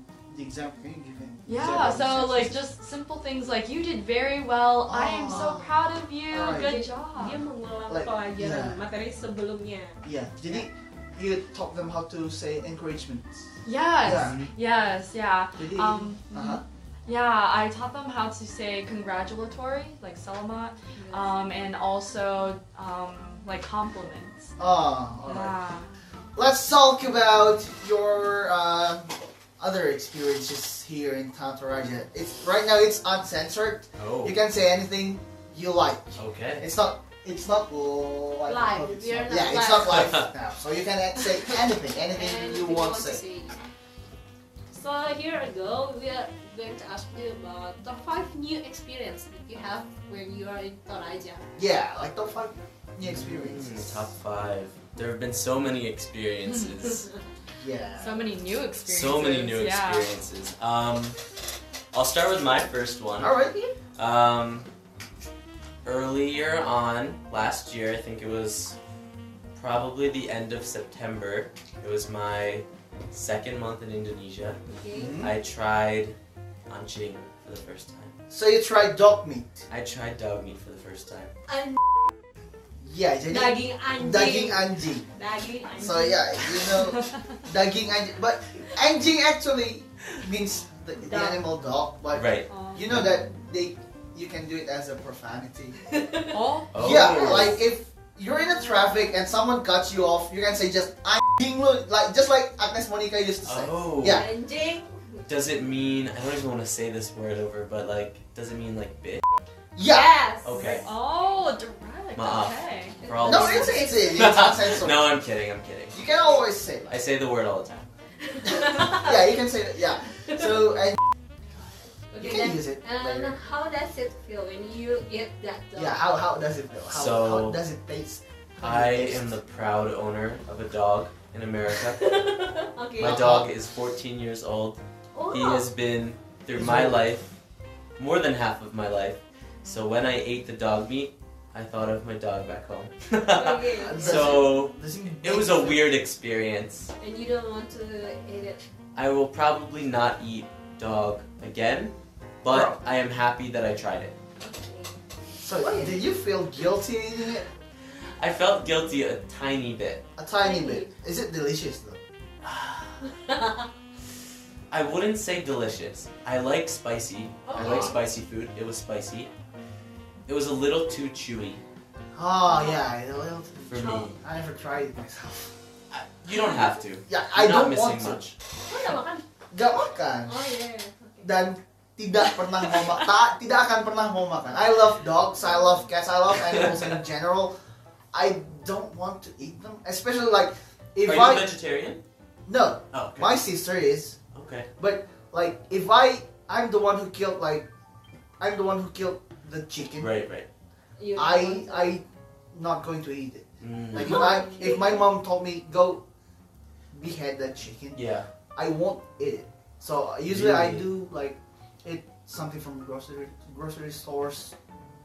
the example. Can you give an Yeah, example of so the like sentence? just simple things like you did very well. I am so Ah. proud of you. Alright. Good job. Dia mengulang Like, pelajaran yeah. materi sebelumnya. Yeah. Jadi, you taught them how to say encouragement. Yes. Yeah. Yes. Yeah. Jadi, Um. uh-huh. Yeah. I taught them how to say congratulatory, like salamat, Uh, um, and also um, like compliments. Oh, alright. Yeah. Let's talk about your uh, other experiences here in Tataraja. It's right now it's uncensored. Oh. You can say anything you like. Okay. It's not. It's not live. Live. It's We are not- not yeah, it's not live. live now. So you can uh, say anything, anything you want to say. So here ago, we are going to ask you about the five new experience that you have when you are in Toraja. Yeah, like top five new experiences. Mm, top five. There have been so many experiences. Yeah. So many new experiences. so many new yeah. experiences. Um, I'll start with my first one. All right. Um, earlier on last year, I think it was probably the end of September. It was my second month in Indonesia. Okay. I tried anjing for the first time. So you try dog meat. I tried dog meat for the first time. An- Yeah, jadi daging anjing. daging anjing. Daging anjing. So yeah, you know daging anjing, but anjing actually means the, the Dog. animal dog. But Right. you know that they you can do it as a profanity. Oh. Oh. Yeah, like if you're in a traffic and someone cuts you off, you can say just anjing lu, like just like Agnes Monica used to say. Oh. Yeah. Anjing. Does it mean I don't even want to say this word over, but like, does it mean like bitch? Yeah. Yes. Okay. Oh, direct. Maaf. Okay. For all No, listeners. it's it's it's not censored. no, I'm kidding. I'm kidding. You can always say I like. say the word all the time. yeah, you can say that. Yeah. So and you Okay, Uh, can then, use it. And later. how does it feel when you eat that dog? Yeah. How how does it feel? How, So, how does it taste? How does I it taste? am the proud owner of a dog in America. okay. My dog is 14 years old. Oh. He has been through He's my old. life, more than half of my life. So when I ate the dog meat, I thought of my dog back home. Okay. so Does it, it was a weird experience. And you don't want to eat it. I will probably not eat dog again, but I am happy that I tried it. Okay. So did you feel guilty eating it? I felt guilty a tiny bit. A tiny bit. Is it delicious though? I wouldn't say delicious. I like spicy. I like Uh-huh. Oh. spicy food. It was spicy. It was a little too chewy Oh yeah, a little. for me. Oh. I never tried it myself. You don't have to. Yeah, I You're not don't missing want to. much. Kau udah makan? Gak makan. Oh iya. Okay. dan tidak pernah mau makan tidak akan pernah mau makan I love dogs I love cats I love animals in general I don't want to eat them especially like if Are you I a vegetarian? no Oh, okay. my sister is okay. like if I I'm the one who killed like I'm the one who killed the chicken Right, right. You don't I want to- I not going to eat it Mm, like if I if my mom told me go behead that chicken yeah. I won't eat it. So uh, usually I Really? do like eat something from grocery grocery stores,